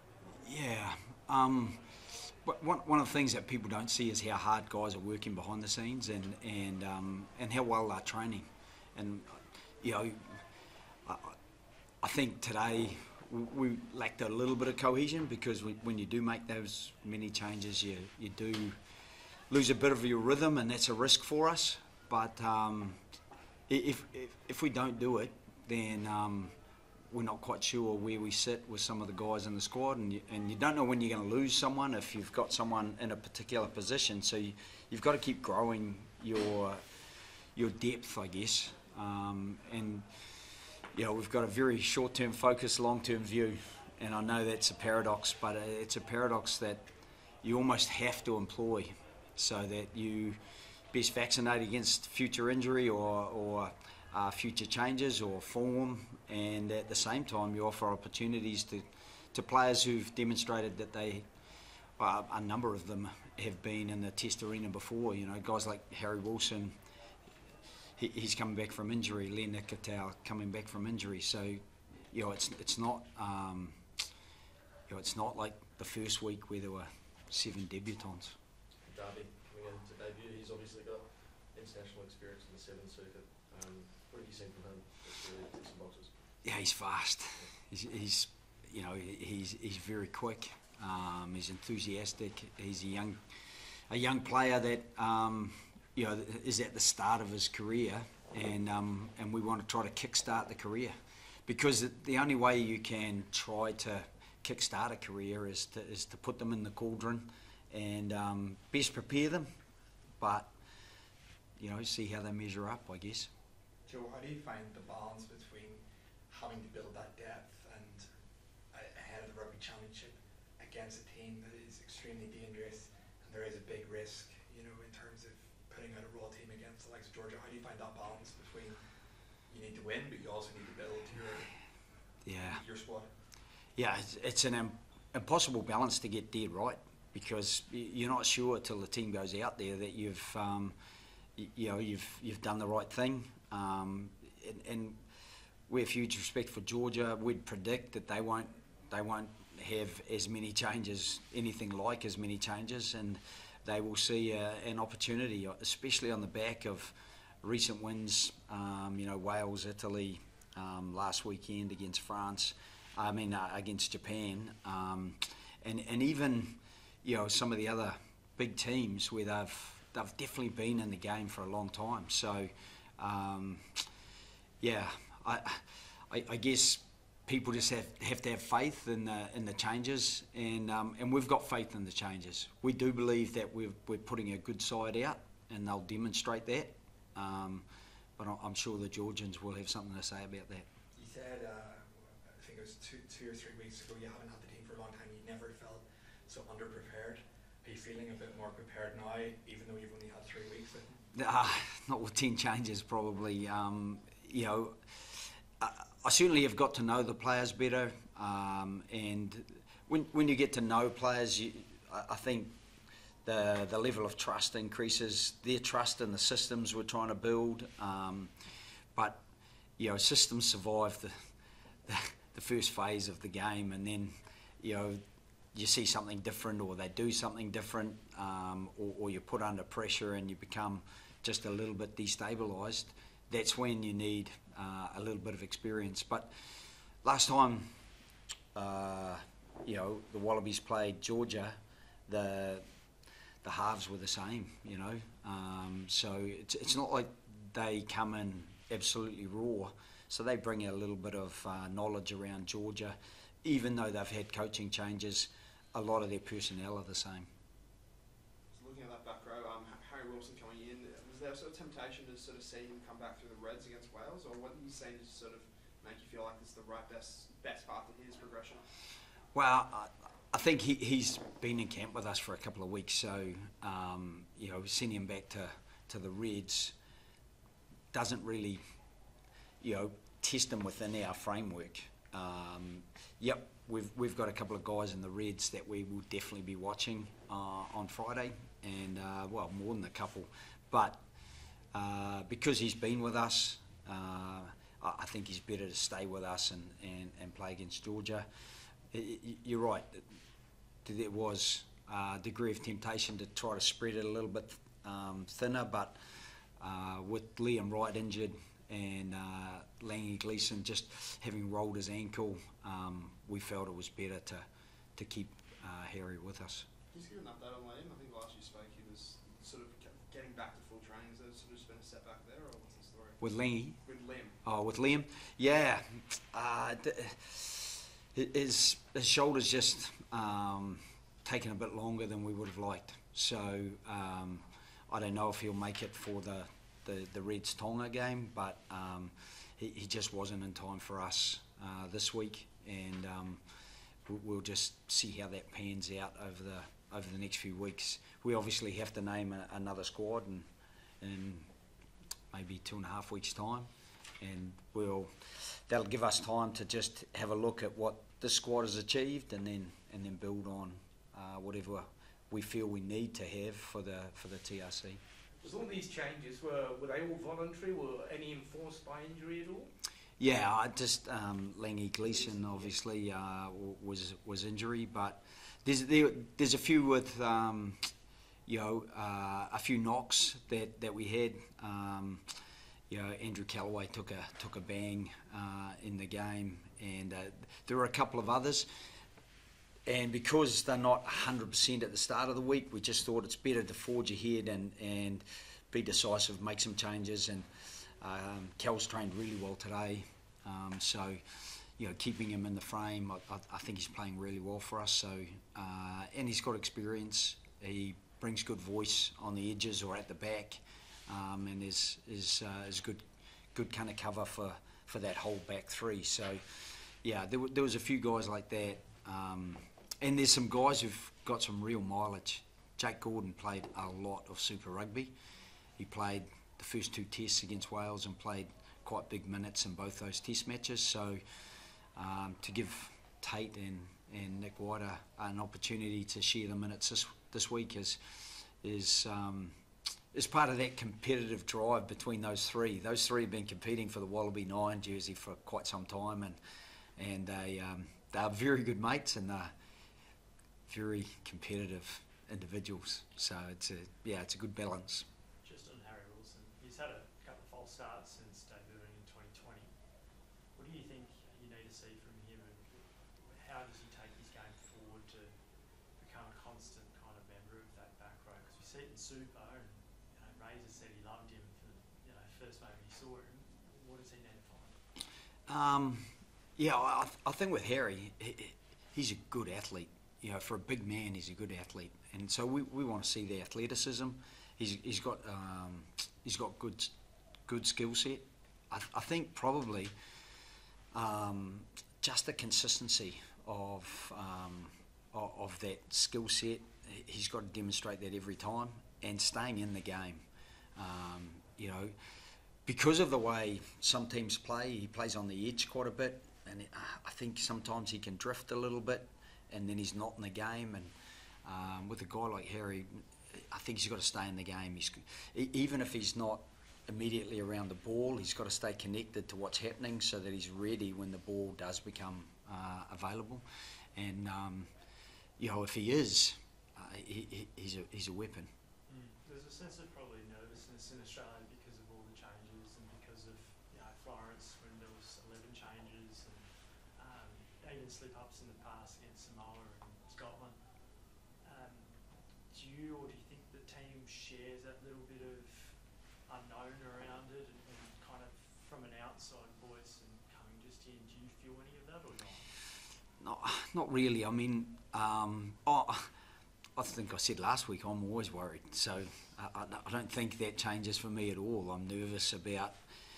Yeah. Um, one, one of the things that people don't see is how hard guys are working behind the scenes and and um, and how well they're training. And you know, I, I think today we, we lacked a little bit of cohesion because we, when you do make those many changes, you you do lose a bit of your rhythm, and that's a risk for us. But um, if, if if we don't do it, then um, we're not quite sure where we sit with some of the guys in the squad, and you, and you don't know when you're going to lose someone if you've got someone in a particular position. So you, you've got to keep growing your your depth, I guess. Um, and you know, we've got a very short-term focus, long-term view, and I know that's a paradox, but it's a paradox that you almost have to employ, so that you best vaccinate against future injury or or uh, future changes or form, and at the same time, you offer opportunities to, to players who've demonstrated that they, uh, a number of them have been in the test arena before. You know, guys like Harry Wilson, he, he's coming back from injury. Len Ikitau coming back from injury. So, you know, it's it's not, um, you know, it's not like the first week where there were seven debutants. Darby coming in to debut, he's obviously got international experience in the Seven Circuit. Um, what have you seen from him? That's really ticks some boxes. Yeah, he's fast. He's, he's you know, he's he's very quick. Um, he's enthusiastic. He's a young a young player that um, you know is at the start of his career, and um, and we want to try to kickstart the career, because the only way you can try to kickstart a career is to is to put them in the cauldron, and um, best prepare them, but you know see how they measure up, I guess. Joe, how do you find the balance between having to build that depth and ahead of the rugby championship against a team that is extremely dangerous and there is a big risk, you know, in terms of putting out a raw team against the likes of Georgia? How do you find that balance between you need to win but you also need to build your yeah your squad? Yeah, it's, it's an um, impossible balance to get dead right because you're not sure till the team goes out there that you've um, you know you've you've done the right thing um, and, and we have huge respect for Georgia. We'd predict that they won't they won't have as many changes, anything like as many changes, and they will see uh, an opportunity, especially on the back of recent wins. Um, you know, Wales, Italy, um, last weekend against France. I mean, uh, against Japan, um, and and even you know some of the other big teams where they've they've definitely been in the game for a long time. So um, yeah, I, I, I, guess people just have, have to have faith in the, in the changes, and, um, and we've got faith in the changes. We do believe that we're, we're putting a good side out, and they'll demonstrate that. Um, but I'm sure the Georgians will have something to say about that. You said, uh, I think it was two, two or three weeks ago, you haven't had the team for a long time, you never felt so underprepared. Are you feeling a bit more prepared now, even though you've only had three weeks? Uh, not with 10 changes, probably. Um, you know, I, certainly have got to know the players better. Um, and when, when you get to know players, you, I, I think the, the level of trust increases, their trust in the systems we're trying to build. Um, but, you know, systems survive the, the, the first phase of the game, and then, you know, you see something different or they do something different um, or, or, you're put under pressure and you become just a little bit destabilised, that's when you need uh, a little bit of experience. But last time, uh, you know, the Wallabies played Georgia, the the halves were the same, you know. Um, so it's, it's not like they come in absolutely raw. So they bring a little bit of uh, knowledge around Georgia, even though they've had coaching changes a lot of their personnel are the same. So looking at that back row, um, Harry Wilson coming in, was there sort of temptation to sort of see him come back through the Reds against Wales, or what did you say to sort of make you feel like it's the right best best path of his progression? Well, I, I think he, he's been in camp with us for a couple of weeks, so um, you know, sending him back to, to the Reds doesn't really, you know, test him within our framework. Um, yep, we've we've got a couple of guys in the Reds that we will definitely be watching uh, on Friday, and uh, well, more than a couple, but uh, because he's been with us, uh, I think he's better to stay with us and, and, and play against Georgia. You're right. there was a degree of temptation to try to spread it a little bit um, thinner, but uh, with Liam Wright injured and uh, Langi Gleeson just having rolled his ankle, um, we felt it was better to, to keep uh, Harry with us. Can you just an update on Liam? I think last you spoke, he was sort of getting back to full training. Has there sort of just been a setback there, or what's the story? With With Liam. Oh, with Liam, yeah, uh, his his shoulders just um, taken a bit longer than we would have liked. So um, I don't know if he'll make it for the the, the Reds Tonga game, but um, he, he just wasn't in time for us uh, this week, and um, we'll, we'll just see how that pans out over the over the next few weeks. We obviously have to name a, another squad and in maybe two and a half weeks' time, and we'll that'll give us time to just have a look at what this squad has achieved, and then and then build on uh, whatever we feel we need to have for the for the TRC. Was all these changes were were they all voluntary? Were any enforced by injury at all? Yeah, I just um, Langi Gleeson obviously uh, was was injury, but there's there, there's a few with um, you know uh, a few knocks that, that we had. Um, you know, Andrew Kellaway took a took a bang uh, in the game, and uh, there were a couple of others. And because they're not 100% at the start of the week, we just thought it's better to forge ahead and, and be decisive, make some changes. And um, Cal's trained really well today, um, so you know keeping him in the frame, I, I, think he's playing really well for us. So uh, and he's got experience. He brings good voice on the edges or at the back, um, and is is uh, is good good kind of cover for, for that whole back three. So yeah, there, there was a few guys like that, um, and there's some guys who've got some real mileage. Jake Gordon played a lot of Super Rugby. He played the first two tests against Wales and played quite big minutes in both those test matches. So um, to give Tate and, and Nick White an opportunity to share the minutes this, this week is is um, is part of that competitive drive between those three. Those three have been competing for the Wallaby Nine jersey for quite some time, and and they um, they are very good mates and they're very competitive individuals. So it's a yeah, it's a good balance. Just on Harry Wilson, he's had a couple of false starts since debuting in 2020. What do you think you need to see from him, and how does he take his game forward to become a constant kind of member of that back it in Super, and you know, Razor said he loved him for you know first moment he saw him. What does he need to find? Um, yeah, I, I think with Harry, he, he's a good athlete. You know, for a big man, he's a good athlete, and so we, we want to see the athleticism. He's, he's got um, he's got good good skill set. I, I think probably um, just the consistency of um, of, of that skill set. He- He's got to demonstrate that every time and staying in the game. Um, you know, because of the way some teams play, he plays on the edge quite a bit, and I think sometimes he can drift a little bit, and then he's not in the game. And um, with a guy like Harry, I think he's got to stay in the game. He's even if he's not immediately around the ball, he's got to stay connected to what's happening so that he's ready when the ball does become uh, available. And um, you know, if he is, uh, he, he, he's a he's a weapon. There's a sense of probably nervousness in Australia because of all the changes and because of you know Florence when there was 11 changes and um, even slip ups in the past against Samoa and Scotland. Um, do you or do you think the team shares that little bit of unknown around it and, and kind of from an outside voice and coming just in? Do you feel any of that or not? Not, not really. I mean, um, oh, I think I said last week I'm always worried. So I, I, don't think that changes for me at all. I'm nervous about